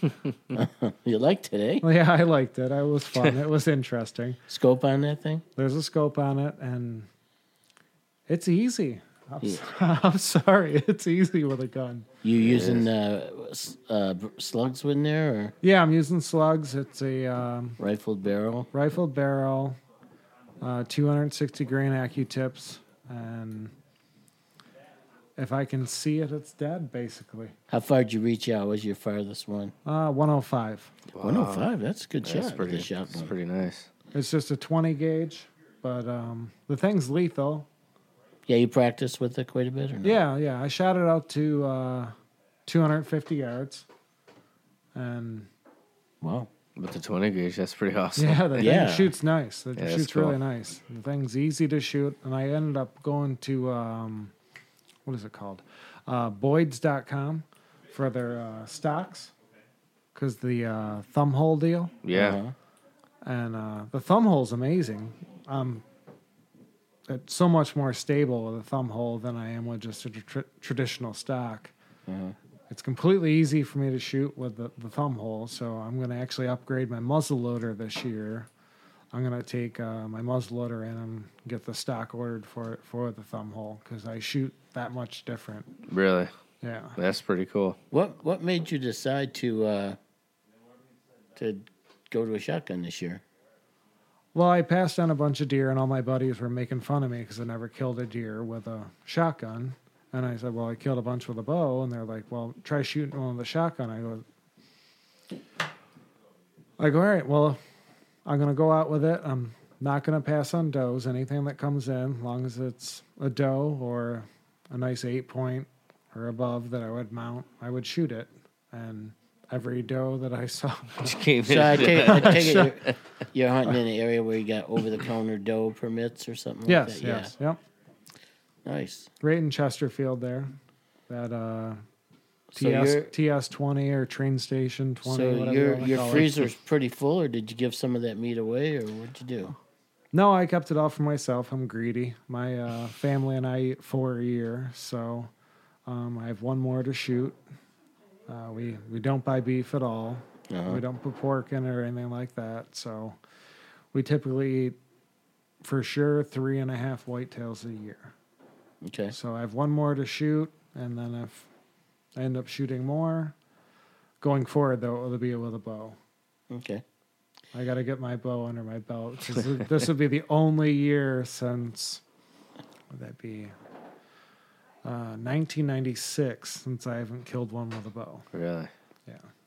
you liked it, eh? Well, yeah, I liked it. It was fun. It was interesting. scope on that thing? There's a scope on it, and it's easy. I'm, yeah. I'm sorry, it's easy with a gun. You using uh, uh, slugs in there? Or? Yeah, I'm using slugs. It's a um, rifled barrel. Rifled barrel, uh, 260 grain AccuTips, and if I can see it, it's dead, basically. How far did you reach out? Was your farthest one? Uh, 105. Wow. 105, that's a good that's shot. Pretty, good shot that's pretty nice. It's just a 20 gauge, but um, the thing's lethal. Yeah, you practiced with it quite a bit, or not? Yeah, yeah. I shot it out to uh, 250 yards. And. Wow. With the 20 gauge, that's pretty awesome. Yeah, the thing yeah. shoots nice. It yeah, shoots cool. really nice. The thing's easy to shoot, and I ended up going to. Um, what is it called? Uh, Boyd's.com for their uh, stocks because the uh, thumb hole deal. Yeah. Uh-huh. and uh, the thumb hole's amazing. Um, it's so much more stable with a thumb hole than I am with just a tra- traditional stock. Uh-huh. It's completely easy for me to shoot with the, the thumb hole, so I'm going to actually upgrade my muzzle loader this year. I'm gonna take uh, my muzzleloader in and get the stock ordered for it for the thumb hole because I shoot that much different. Really? Yeah. That's pretty cool. What What made you decide to uh, to go to a shotgun this year? Well, I passed on a bunch of deer, and all my buddies were making fun of me because I never killed a deer with a shotgun. And I said, "Well, I killed a bunch with a bow," and they're like, "Well, try shooting one with a shotgun." I go, "I go, all right. Well, I'm gonna go out with it. I'm not gonna pass on does. Anything that comes in, long as it's a doe or a nice eight point or above that I would mount, I would shoot it. And every doe that I saw Just came So I take, I take it you're, you're hunting Uh. in an area where you got over the counter doe permits or something like Yes, that? yes, yep. Yeah. Nice. Right in Chesterfield there. That uh So TS you're- TS twenty or train station twenty. So whatever you your wanna your call it. freezer's pretty full, or did you give some of that meat away, or what'd you do? No, I kept it all for myself. I'm greedy. My uh, family and I eat four a year, so um, I have one more to shoot. Uh, we we don't buy beef at all. Uh-huh. We don't put pork in it or anything like that. So we typically eat for sure three and a half whitetails a year. Okay. So I have one more to shoot, and then if I end up shooting more, going forward though it'll be with a bow. Okay. I got to get my bow under my belt. 'cause this would be the only year since would that be uh, 1996 since I haven't killed one with a bow. Really? Yeah.